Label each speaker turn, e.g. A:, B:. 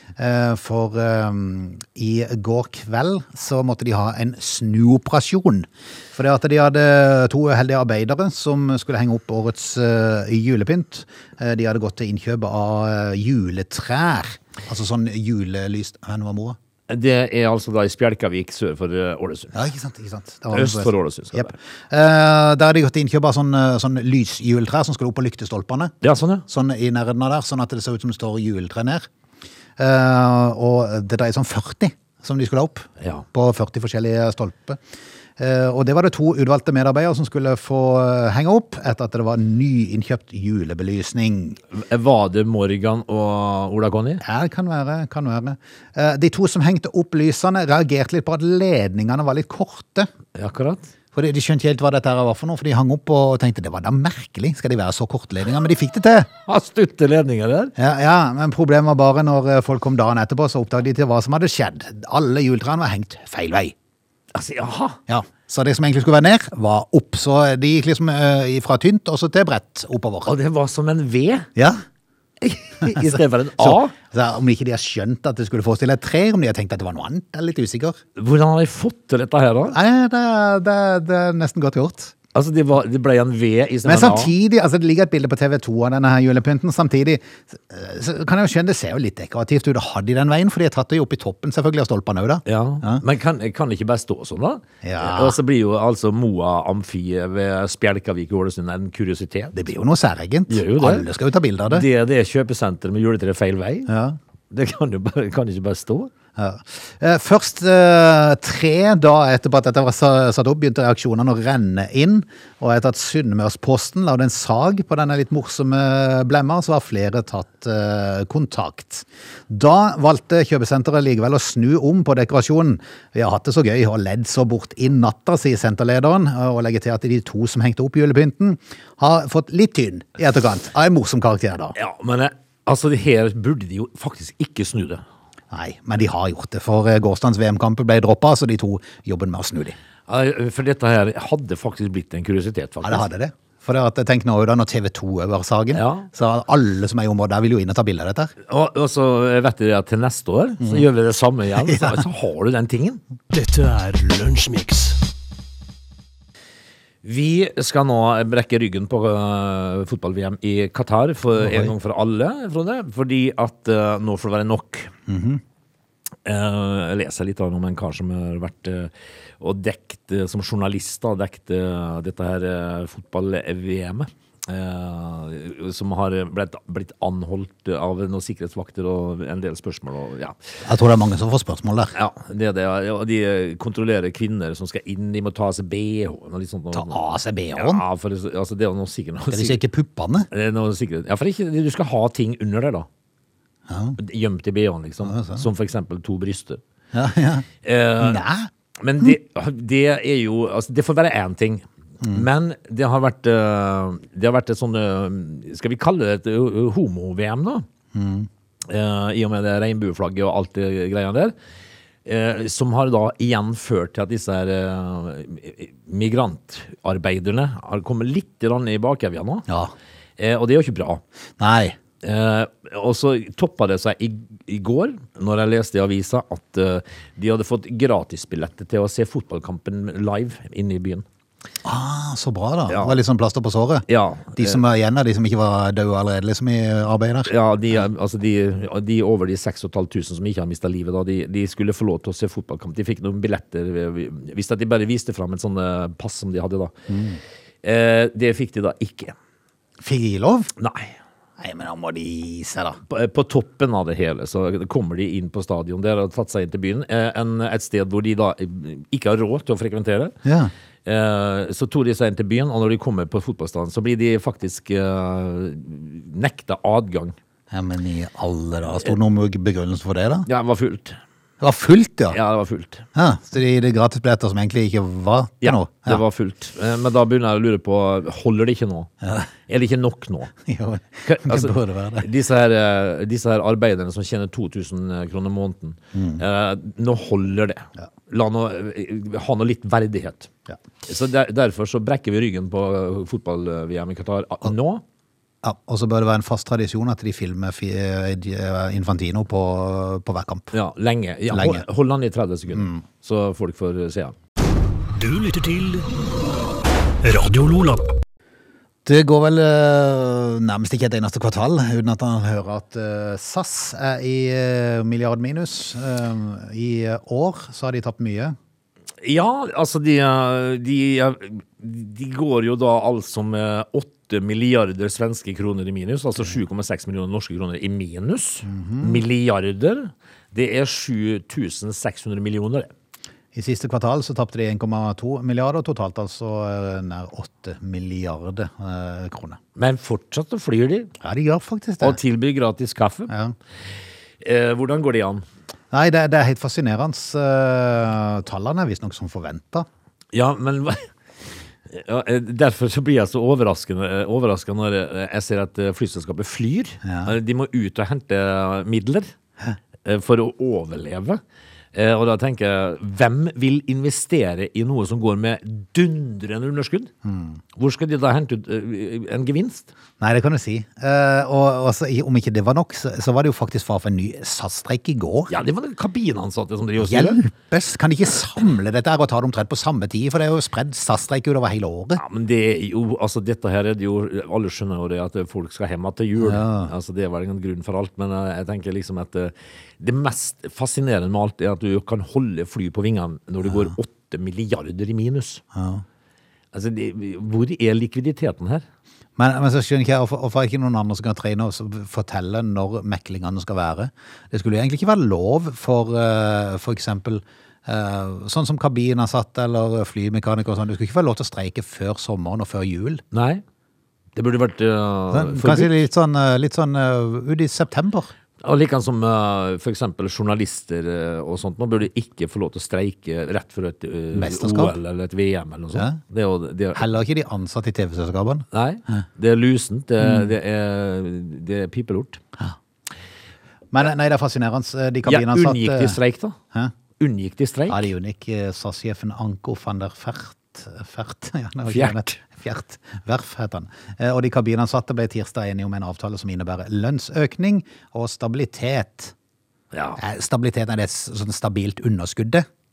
A: Eh, For eh, i går kveld så måtte de ha en snuoperasjon. For det at de hadde to uheldige arbeidere som skulle henge opp årets eh, julepynt. Eh, De hadde gått til innkjøp av eh, juletrær. Altså sånn julelys Hvem var mora?
B: Det er altså da i Spjelkavik sør for eh, Ålesund.
A: Ja, ikke sant, ikke sant. Det
B: Øst for Ålesund skal det
A: Jep. Eh, der har de gått til innkjøp av sånn, eh, sånn lysjuletrær som skal opp på lyktestolpene.
B: Det er sånn, ja.
A: Sånn i nærheten av der, sånn at det ser ut som det står juletre ned. Eh, og det dreier seg om 40 som de skulle ha opp,
B: Ja.
A: på 40 forskjellige stolper. Eh, og det var det to utvalgte medarbeidere som skulle få eh, henge opp etter at det var nyinnkjøpt julebelysning.
B: Var det Morgan og Ola Conny?
A: Ja, kan være, kan være. Eh, de to som hengte opp lysene reagerte litt på at ledningene var litt korte.
B: Akkurat.
A: For de, de skjønte ikke helt hva dette her var for noe, for de hang opp og tenkte det var da merkelig, skal de være så kortledninger, men de fikk det til.
B: Har stutte ledninger der.
A: Ja, ja, men problemet var bare når eh, folk kom dagen etterpå, så oppdaget de til hva som hadde skjedd. Alle juletrærne var hengt feil vei.
B: Altså, jaha.
A: Ja, så det som egentlig skulle være ned, var opp. Så de gikk liksom eh, fra tynt og så til bredt oppover.
B: Og det var som en V
A: Ja.
B: i stedet for en
A: Så,
B: A.
A: så om ikke de har skjønt at det skulle forestille et tre, om de har tenkt at det var noe annet, jeg er litt usikker.
B: Hvordan har de fått til dette her, da?
A: Nei, det, er- det, er- det er nesten godt gjort.
B: Altså, det, var, det ble en V i stedet
A: Men
B: for en A.
A: samtidig, altså det ligger et bilde på TV 2 av denne her julepynten, samtidig eh, så kan jeg jo skjønne, det ser jo litt dekorativt ut å ha det i den veien, for de har tatt det jo opp i toppen selvfølgelig av stolpene òg, da.
B: Ja. Men kan, kan det ikke bare stå sånn, da?
A: Ja.
B: Og så blir jo altså Moa Amfi ved Spjelkavik i Ålesund en kuriositet.
A: Det blir jo noe særegent.
B: Gjør jo det.
A: Alle skal jo ta bilde av det.
B: Det, det er kjøpesenter med juletre feil vei.
A: Ja.
B: Det kan jo bare, kan ikke bare stå.
A: Ja. Eh, Først eh, tre dager etterpå at dette var sa- satt opp, begynte reaksjonene å renne inn. Og etter at Sunnmørsposten lagde en sag på denne litt morsomme blemma, så har flere tatt eh, kontakt. Da valgte kjøpesenteret likevel å snu om på dekorasjonen. Vi har hatt det så gøy og ledd så bort i natta, sier senterlederen, eh, og legger til at de to som hengte opp julepynten, har fått litt tynn i etterkant av en morsom karakter, da.
B: Ja, men eh, altså, det her burde de jo faktisk ikke snu det.
A: Nei, men de har gjort det, for eh, gårsdagens VM-kamp ble droppa, så de to jobben med å snu dem.
B: Eh, For dette her hadde faktisk blitt en kuriositet, faktisk.
A: Ja, det hadde det. For det at, tenk nå da, når TV 2 over saken,
B: Ja.
A: så alle som er i området der vil jo inn og ta bilde av dette. her.
B: Og, og så vet dere at til neste år så gjør vi det samme igjen. Så, så har du den tingen.
C: Dette er Lunsjmix.
B: Vi skal nå brekke ryggen på øh, fotball-VM i Qatar for en gang for alle, Frode. Fordi at øh, nå får det være nok. Eh, jeg leser litt om en kar som har vært øh, og dekt, øh, som journalist, da, dekt øh, dette her øh, fotball-VM-et. eh, som har blitt, blitt anholdt av noen sikkerhetsvakter og en del spørsmål og ja.
A: Jeg tror det er mange som får spørsmål der.
B: Ja, det er det. ja. Og de eh, kontrollerer kvinner som skal inn, de må ta av seg BH-en og litt sånt.
A: Ta av seg BH-en.
B: Ja, for det- altså, det er jo noe sikkert.
A: Skal de sjekke puppene?
B: Det er noe sikkert. Ja, for ikke, du skal ha ting under deg, da. gjemt i BH-en, liksom. Som for eksempel to bryster.
A: Ja, ja.
B: Eh,
A: Nei.
B: Men det, det er jo altså, Det får være én ting. Men det har vært eh, Det har vært et sånn eh, Skal vi kalle det et eh, homo-VM, da? Eh, I og med det regnbueflagget og alt det greia der. Eh, som har da igjen ført til at disse her eh, migrantarbeiderne har kommet litt grann i bakevja nå.
A: Ja.
B: Eh, og det er jo ikke bra.
A: Nei.
B: Eh, og så toppa det seg i, i går, når jeg leste i avisa, at eh, de hadde fått gratisbilletter til å se fotballkampen live inne i byen.
A: Ah, så bra, da.
B: Ja.
A: Det var litt sånn plaster på såret.
B: Ja.
A: De som var igjen av de som ikke var døde allerede, liksom, i arbeidet der.
B: Ja, de, eh, altså de, de over de 6500 som ikke har mista livet, da, de, de skulle få lov til å se fotballkamp. De fikk noen billetter, eh, hvis at de bare viste fram et sånt eh, pass som de hadde da. Eh, det fikk de da ikke.
A: Fikk de lov?
B: Nei.
A: Nei, men da må de gi seg, da.
B: på, eh, på toppen av det hele så kommer de inn på stadion. De har tatt seg inn til byen. eh, En, et sted hvor de da eh, ikke har råd til å frekventere.
A: Ja.
B: Eh, Så tok de seg inn til byen, og når de kommer på fotballstadion, så blir de faktisk eh, nekta adgang.
A: ja men i alle dager. Sto det noen begrunnelse for det, da?
B: Ja, det var fullt.
A: Det var fullt, ja.
B: Ja, det var fullt.
A: ja så de, det er gratisbilletter som egentlig ikke var til
B: Ja,
A: noe?
B: det var fullt. Eh, Men da begynner jeg å lure på Holder det ikke nå? Er det ikke nok nå?
A: Jo,
B: Hva-
A: det
B: altså,
A: burde være det.
B: Disse her, eh, disse her arbeiderne som tjener 2000 kroner måneden,
A: Mm.
B: eh, nå holder det. La nå, eh, ha nå litt verdighet.
A: Ja.
B: Så der, Derfor så brekker vi ryggen på eh, fotball-VM i Qatar ah, nå.
A: Ja, og så bør det være en fast tradisjon at de filmer fi- eh, Infantino på, på hver kamp.
B: Ja, lenge. Ja,
A: Lenge. Mm.
B: Hold, hold han i 30 sekunder, så folk får se han.
C: Du lytter til Radio Lola.
A: Det går vel eh, nærmest ikke et eneste kvartal uten at han hører at eh, SAS er i eh, milliardminus. Eh, I eh, år så har de tapt mye.
B: Ja, altså de, eh, de, eh, de går jo da altså med 8 milliarder svenske kroner i minus, altså 7,6 millioner norske kroner i minus.
A: Mhm.
B: Milliarder. Det er 7600 millioner. det.
A: I siste kvartal så tapte de 1,2 milliarder, totalt altså eh, nær 8 milliarder eh, kroner.
B: Men fortsatt så flyr de
A: Ja, de gjør faktisk det.
B: og tilbyr gratis kaffe.
A: Ja.
B: Eh, hvordan går det an?
A: Nei, det, det er helt fascinerende. eh, Tallene er visstnok som forventa.
B: Ja, men hva- ja, eh, Derfor så blir jeg så overraskende, eh, overrasket når eh, jeg ser at eh, flyselskapet flyr.
A: Ja.
B: Eh, De må ut og hente eh, midler eh, for å overleve. Eh, Og da tenker jeg, hvem vil investere i noe som går med dundrende underskudd? Hvor skal de da hente ut eh, en gevinst?
A: Nei, det kan du si. Eh, og og så, i- om ikke det var nok, så, så var det jo faktisk fare for en ny SAS-streik i går.
B: Ja, det var den kabinansatte som driver og styrer.
A: Hjelpes! Kan de ikke samle dette her og ta det omtrent på samme tid? For det er jo spredd SAS-streik utover hele året.
B: Ja, men det er jo, altså dette her er det jo, alle skjønner jo det at folk skal hjem til jul. Altså det er vel en grunn for alt, men eh, jeg tenker liksom at eh, det mest fascinerende med alt er at du kan holde fly på vingene når det går 8 milliarder i minus. Altså, det, hvor er likviditeten her?
A: Men, men så skjønner ikke jeg hvorfor hvorfor er det ikke noen andre som kan trene oss og fortelle når meklingene skal være. Det skulle jo egentlig ikke være lov for eh, for eksempel eh, sånn som kabinansatte eller flymekaniker og sånn. Du skulle ikke få lov til å streike før sommeren og før jul.
B: Nei, det burde vært eh,
A: Sånn, Kanskje
B: forbudt.
A: litt sånn, eh, litt sånn eh, ut i september.
B: Og like som eh, for eksempel journalister eh, og sånt, nå burde ikke få lov til å streike rett før et eh,
A: Mesterskap.
B: OL eller et VM eller noe sånt. Det er jo, det er,
A: Heller ikke de ansatte i TV-selskapene.
B: Nei, det er lusent, det,
A: Mm.
B: det, er, det er pipelort.
A: Men nei, det er fascinerende. Eh, De
B: Ja,
A: kabinansatte
B: unngikk de streik, da?
A: Hæ?
B: Unngikk de streik?
A: Ja, de unngikk eh, SAS-sjefen Anko van der Fert. eh, Fert, ja, det var ikke
B: Fjert.
A: han het. Fjert. Verf het han. Eh, Og de kabinansatte ble tirsdag enige om en avtale som innebærer lønnsøkning og stabilitet.
B: Ja.
A: Eh, Stabilitet er det s- sånn stabilt underskuddet.